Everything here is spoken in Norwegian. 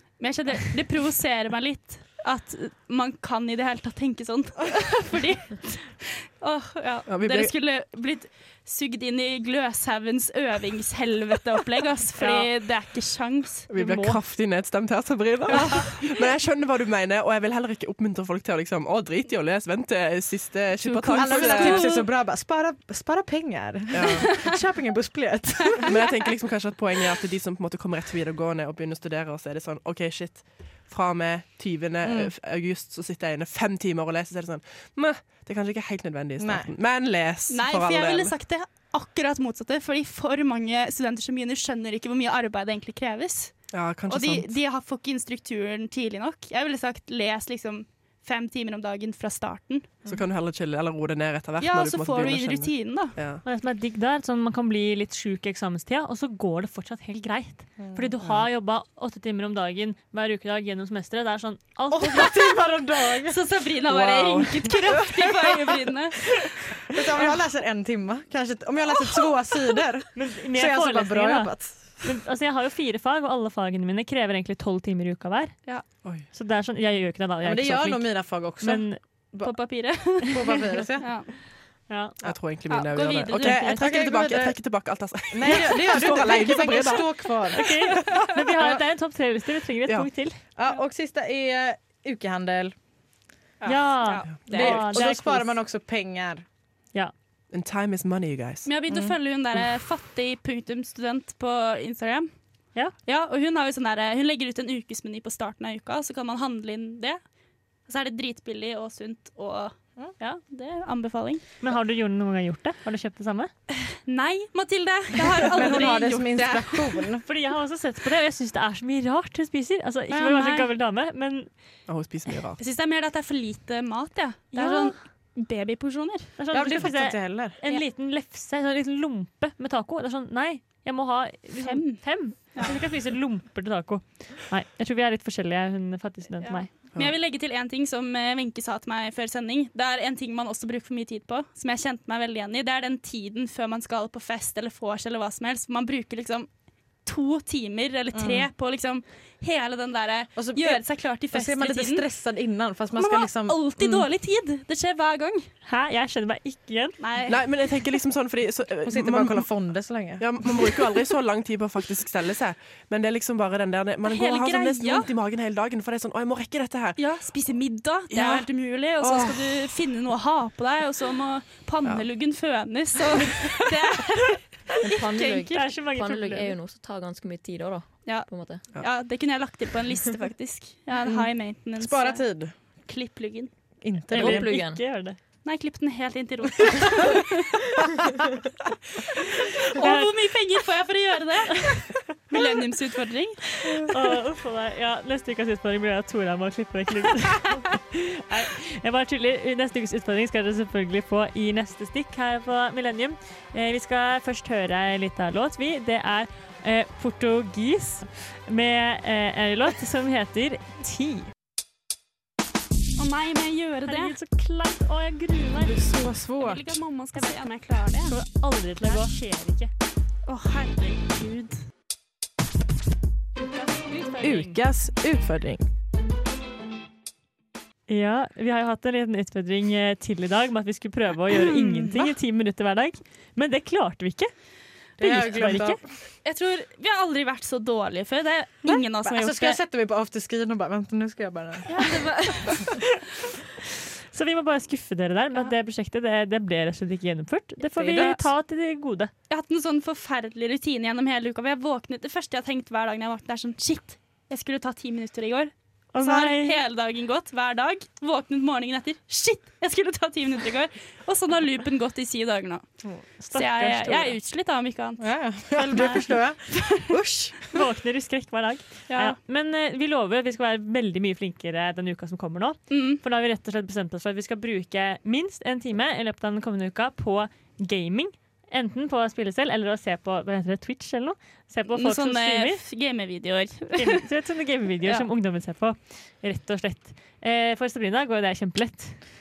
Men jeg skjønner, det provoserer meg litt at man kan i det hele tatt tenke sånn. Fordi åh, ja. Ja, vi ble- Dere skulle blitt sugd inn i Gløshaugens øvingshelveteopplegg, ass. Fordi det er ikke sjans. Vi blir kraftig nedstemt her, Sabrina. Men jeg skjønner hva du mener, og jeg vil heller ikke oppmuntre folk til å liksom Å, drit i å lese, vent til siste Alla mina skippertak. tips är så bra, bara spara, spara pengar. Köp ingen bussbiljett. Men jeg tenker liksom kanskje at poenget er at de som på en måte kommer rett til videregående og begynner å studere, og så er det sånn OK, shit. Fra og med 20. Mm. august så sitter jeg inne fem timer og leser, så er det sånn Meh, det er kanskje ikke helt nødvendig i starten. Men les, Nei, for for jeg all ville del. sagt det akkurat motsatte. Fordi for mange studenter som begynner, skjønner ikke hvor mye arbeid det egentlig kreves. Ja, Og kanskje sånn. de, sant. de har, får ikke inn strukturen tidlig nok. Jeg ville sagt les liksom fem timer om dagen fra starten. Så kan du heller chille eller roe det ned etter hvert. Ja, når så på en måte får du inn begynner å kjenne. rutinen, da. Ja. Og det som er digg da, er at sånn, Man kan bli litt sjuk i eksamenstida, og så går det fortsatt helt greit. Mm, Fordi du har jobba åtte timer om dagen hver ukedag gjennom semesteret. Det er sånn alt er greit. timmar om dagen. Så Sabrina bare Wow. rynket kraftig på øyebrynene. Vet du, Om jag läser en timme, kanske, om jag läser två sidor Men så är med jag så bara bra forelesninger, da. jobbat. Men, altså, jeg har jo fire fag, og alle fagene mine krever egentlig tolv timer i uka hver. Så det er sånn, jeg gjør ikke det da. Jeg er Ja, men det ikke så gjør flink. nå mine fag også. Men På papiret. På papiret, ja. Ja. Jeg tror egentlig mine Ja, er gå uavhengige. videre, OK, du. jeg trekker Ok, gå tilbake, jeg videre. trekker tilbake alt, altså. Nei, det, det gjør du Stå ikke. alene Tenk på å bredda. stå kvar. Men vi har, det er en topp tre-liste. Vi trenger et Ja. punkt til. Ja, og siste er eh, ukehandel. Ja. Ah, Ja, Det, det er- og det da er sparer kos. man også penger. And time is money, you guys. Men jeg har begynt å følge hun der eh, fattig punktum student på Instagram. Ja. og hun, har jo sånn der, eh, hun legger ut en ukesmeny på starten av uka, så kan man handle inn det. Og så er det dritbillig og sunt og Ja, det er anbefaling. Men har du Jorunn, noen gang gjort det? Har du kjøpt det samme? Nei, Mathilde! Jeg har Men hun aldri har det gjort som inspirasjon. Fordi jeg har også sett på det, og jeg syns det er så mye rart hun spiser. Altså, ikke for Ja, å være nei. en gammel dame, men Og hun spiser mye rart. Jeg syns det er mer det at det er for lite mat, Ja. Det er Ja. sånn babyporsjoner. det er sånn, du skal spise En liten lefse, en sånn liten lompe med taco. Det er sånn, nei, jeg må ha liksom, fem. Jeg skal ikke spise lomper til taco. Nei, jeg tror vi er litt forskjellige, hun fattige studenten og meg. Men jeg vil legge til en ting som eh, Wenche sa til meg før sending. Det er en ting man også bruker for mye tid på, som jeg kjente meg veldig igjen i. Det er den tiden før man skal på fest eller vors eller hva som helst. hvor Man bruker liksom to timer eller tre Mm. på liksom hele den derre gjøre seg klar til Da fest ser man i litt tiden. stressad innan. Fast man Man, skal har liksom, alltid mm. dårlig tid! Det skjer hver gang. Hæ? Jeg skjønner meg ikke igjen. Nei. Nei, men jeg tenker liksom sånn fordi så, Man sitter bare og kaller fondet så lenge. Ja, Man bruker jo aldri så lang tid på å faktisk stelle seg, men det er liksom bare den der Man Det er går og hele har sånn nesten greia. vondt i magen hele dagen, for det er sånn Å, jeg må rekke dette her. Ja, spise middag. Det Ja. er helt umulig. Og så Åh. skal du finne noe å ha på deg, og så må panneluggen fønes. Og det er ikke Pannelugg enkelt. er, er jo noe som tar ganske mye tid òg, da. Ja. På en måte. Ja, det kunne jeg lagt til på en liste, faktisk. Ja, en Mm. high maintenance. Spare tid. Klipp luggen. Inntil Eller pluggen. ikke gjør det. Nei, klipp den helt inntil rota. Og hvor mye penger får jeg for å gjøre det? Millenniumsutfordring. Å, uff a meg. Ja, neste ukas utfordring blir at Tora må klippe vekk luggen. Nei, jeg bare tuller. Neste ukes utfordring skal dere selvfølgelig få i neste stikk her på Millennium. Eh, vi skal først høre ei lita låt, vi. Det er eh, portugis med eh, ei låt som heter Ti. Å nei, må jeg gjøre det? Herregud, så kleint. Å, jeg gruer meg. Det er så Jeg vil ikke at mamma skal se om jeg klarer det. Kommer aldri til å gå. skjer ikke. Å, herregud. Ukas utfordring. Ja, vi har jo hatt en liten utfordring eh, til i dag med at vi skulle prøve å gjøre ingenting i ti minutter hver dag. Men det klarte vi ikke. Det gikk bare ikke. Jeg tror Vi har aldri vært så dårlige før. Det er ingen av oss som har Altså, gjort skal jeg det. sette meg på afterscreen og bare Vent, nå skal jeg bare Så vi må bare skuffe dere der med at det prosjektet det, det ble rett og slett ikke gjennomført. Det får vi Det- ta til det gode. Jeg har hatt en sånn forferdelig rutine gjennom hele uka. hvor Jeg våknet, det første jeg har tenkt hver dag når jeg våknet, er sånn Shit, jeg skulle ta ti minutter i går. Å, så har nei. hele dagen gått, hver dag. Våknet morgenen etter. Shit, jeg skulle ta ti minutter i går. Og sånn har loopen gått i si dager nå. Så jeg, Stakkars Tore. jeg er utslitt, da, om ikke annet. Følg Det meg. forstår jeg. Usch. Våkner i skrekk hver dag. Ja. Neida. Men eh, vi lover at vi skal være veldig mye flinkere den uka som kommer nå. Mm. For da har vi rett og slett bestemt oss for at vi skal bruke minst en time i løpet av den kommende uka på gaming. Enten på spille selv eller å se på hva heter det, Twitch eller noe. Se på Noen folk som sånne streamer. f- gamevideoer. Game- så det er Sånne gamevideoer Ja. som ungdommen ser på. Rett og slett. Eh, For Sabrina går jo det kjempelett.